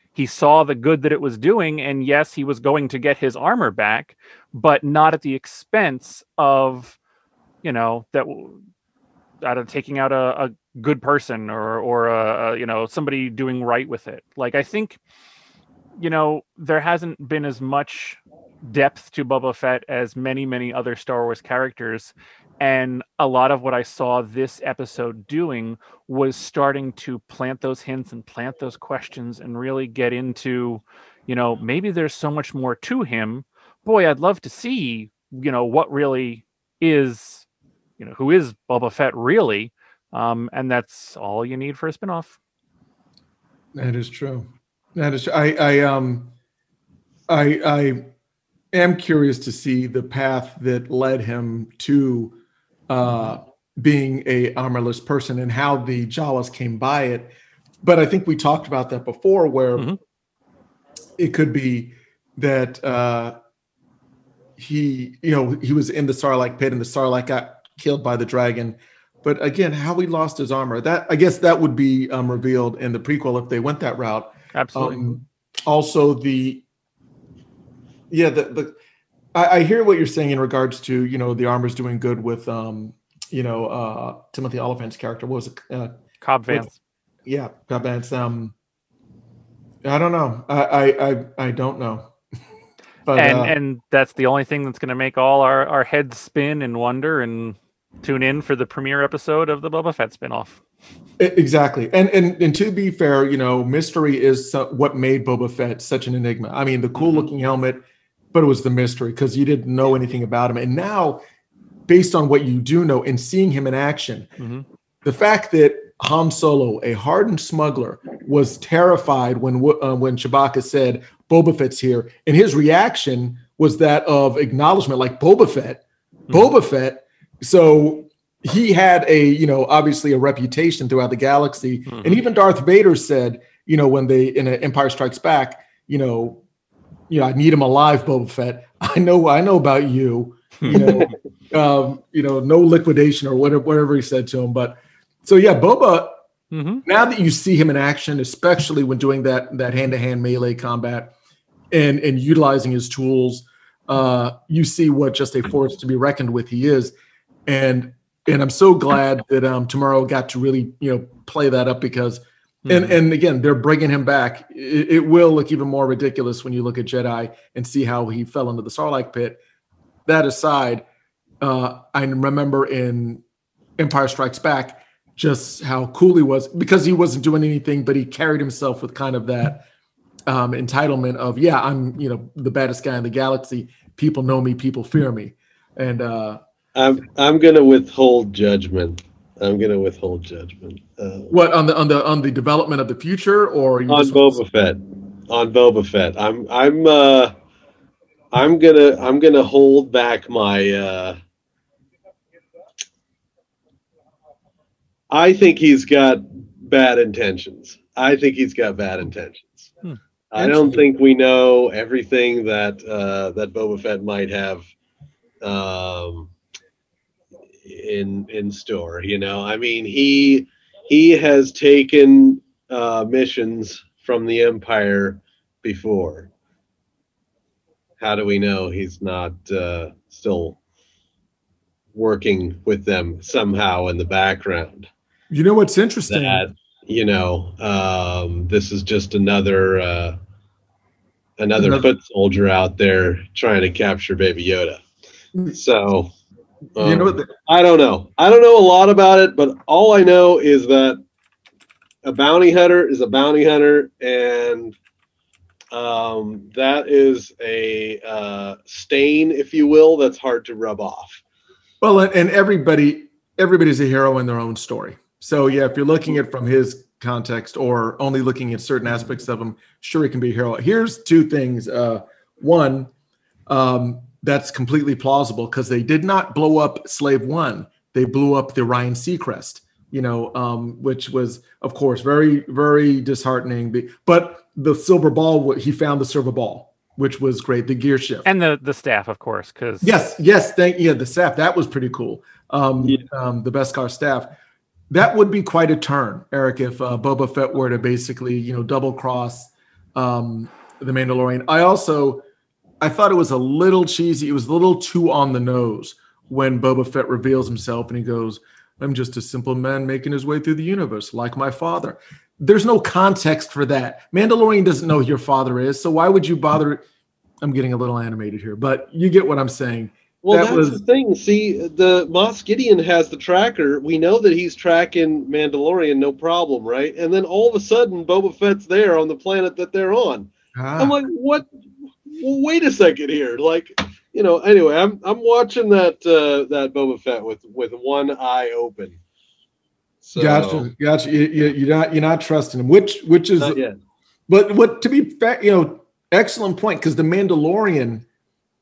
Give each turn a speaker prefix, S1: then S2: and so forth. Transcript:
S1: He saw the good that it was doing, and yes, he was going to get his armor back, but not at the expense of, you know, that out of taking out a, a good person or or a, a you know somebody doing right with it. Like I think, you know, there hasn't been as much depth to Boba Fett as many many other Star Wars characters, and a lot of what I saw this episode doing was starting to plant those hints and plant those questions and really get into, you know, maybe there's so much more to him. Boy, I'd love to see, you know, what really is, you know, who is Boba Fett really. Um, and that's all you need for a spinoff.
S2: That is true. That is. True. I. I. Um. I. I am curious to see the path that led him to uh, being a armorless person and how the Jawas came by it. But I think we talked about that before, where
S1: Mhm.
S2: it could be that uh, he, you know, he was in the Sarlacc pit and the Sarlacc got killed by the dragon. But again, how he lost his armor, that I guess that would be um, revealed in the prequel if they went that route.
S1: Absolutely.
S2: Um, also, the yeah, the the I, I hear what you're saying in regards to you know the armor's doing good with um you know uh Timothy Olyphant's character. What was it? Uh,
S1: Cobb
S2: with-
S1: Vanth.
S2: yeah, God, man, it's um. I don't know. I I I, I don't know. but
S1: and
S2: uh,
S1: and that's the only thing that's going to make all our, our heads spin and wonder and tune in for the premiere episode of the Boba Fett spinoff.
S2: Exactly, and and and to be fair, you know, mystery is what made Boba Fett such an enigma. I mean, the cool looking helmet, but it was the mystery because you didn't know anything about him. And now, based on what you do know and seeing him in action,
S1: Mhm.
S2: the fact that Han Solo, a hardened smuggler, was terrified when uh, when Chewbacca said Boba Fett's here, and his reaction was that of acknowledgement, like Boba Fett,
S1: Mhm.
S2: Boba Fett. So he had a you know obviously a reputation throughout the galaxy,
S1: Mhm.
S2: and even Darth Vader said, you know, when they in a Empire Strikes Back, you know, you know, I need him alive, Boba Fett. I know, I know about you. You know, um, you know, no liquidation or whatever, whatever he said to him. But so yeah, Boba.
S1: Mhm.
S2: Now that you see him in action, especially when doing that that hand to hand melee combat, and and utilizing his tools, uh, you see what just a force to be reckoned with he is. And and I'm so glad that um, Temuera got to really you know play that up because. And,
S1: Mhm.
S2: and again, they're bringing him back. It, it will look even more ridiculous when you look at Jedi and see how he fell into the Sarlacc pit. That aside, uh, I remember in Empire Strikes Back just how cool he was because he wasn't doing anything, but he carried himself with kind of that um, entitlement of, yeah, I'm you know the baddest guy in the galaxy. People know me, people fear me, and uh,
S3: I'm I'm gonna withhold judgment. I'm gonna withhold judgment uh,
S2: what on the on the on the development of the future or you
S3: on
S2: just-
S3: Boba Fett. On Boba Fett, I'm I'm uh, I'm gonna I'm gonna hold back my. Uh, I think he's got bad intentions. I think he's got bad intentions.
S1: Hmm.
S3: I don't think we know everything that uh, that Boba Fett might have um, in in store. You know, I mean, he he has taken uh, missions from the Empire before. How do we know he's not uh, still working with them somehow in the background?
S2: you know what's interesting
S3: that you know um, this is just another uh, another
S2: Another-
S3: foot soldier out there trying to capture Baby Yoda. So
S2: you know
S3: um,
S2: what
S3: I don't know. I don't know a lot about it, but all I know is that a bounty hunter is a bounty hunter, and um, that is a uh, stain, if you will, that's hard to rub off.
S2: Well, and, and everybody everybody's a hero in their own story. So yeah, if you're looking at from his context or only looking at certain aspects of him, sure he can be a hero. Here's two things. Uh, one, um, that's completely plausible because they did not blow up Slave One. They blew up the Razor Crest. You know, um, which was of course very very disheartening. But the silver ball, he found the silver ball, which was great. The gear shift.
S1: and the the staff, of course, because
S2: Yes, yes, thank yeah, the staff that was pretty cool. Um,
S3: Yeah.
S2: um the Beskar staff. That would be quite a turn, Eric, if uh, Boba Fett were to basically, you know, double cross um, the Mandalorian. I also, I thought it was a little cheesy. It was a little too on the nose when Boba Fett reveals himself and he goes, "I'm just a simple man making his way through the universe, like my father." There's no context for that. Mandalorian doesn't know who your father is, so why would you bother? I'm getting a little animated here, but you get what I'm saying.
S3: Well,
S2: That
S3: that's
S2: was-
S3: the thing. See, the Moff Gideon has the tracker. We know that he's tracking Mandalorian, no problem, right? And then all of a sudden, Boba Fett's there on the planet that they're on. I'm
S2: Ah,
S3: like, what? Well, wait a second here. Like, you know. Anyway, I'm I'm watching that uh, that Boba Fett with with one eye open. So,
S2: gotcha, gotcha. You, you, you're not you're not trusting him, which which is. But what to be fair, you know, excellent point because the Mandalorian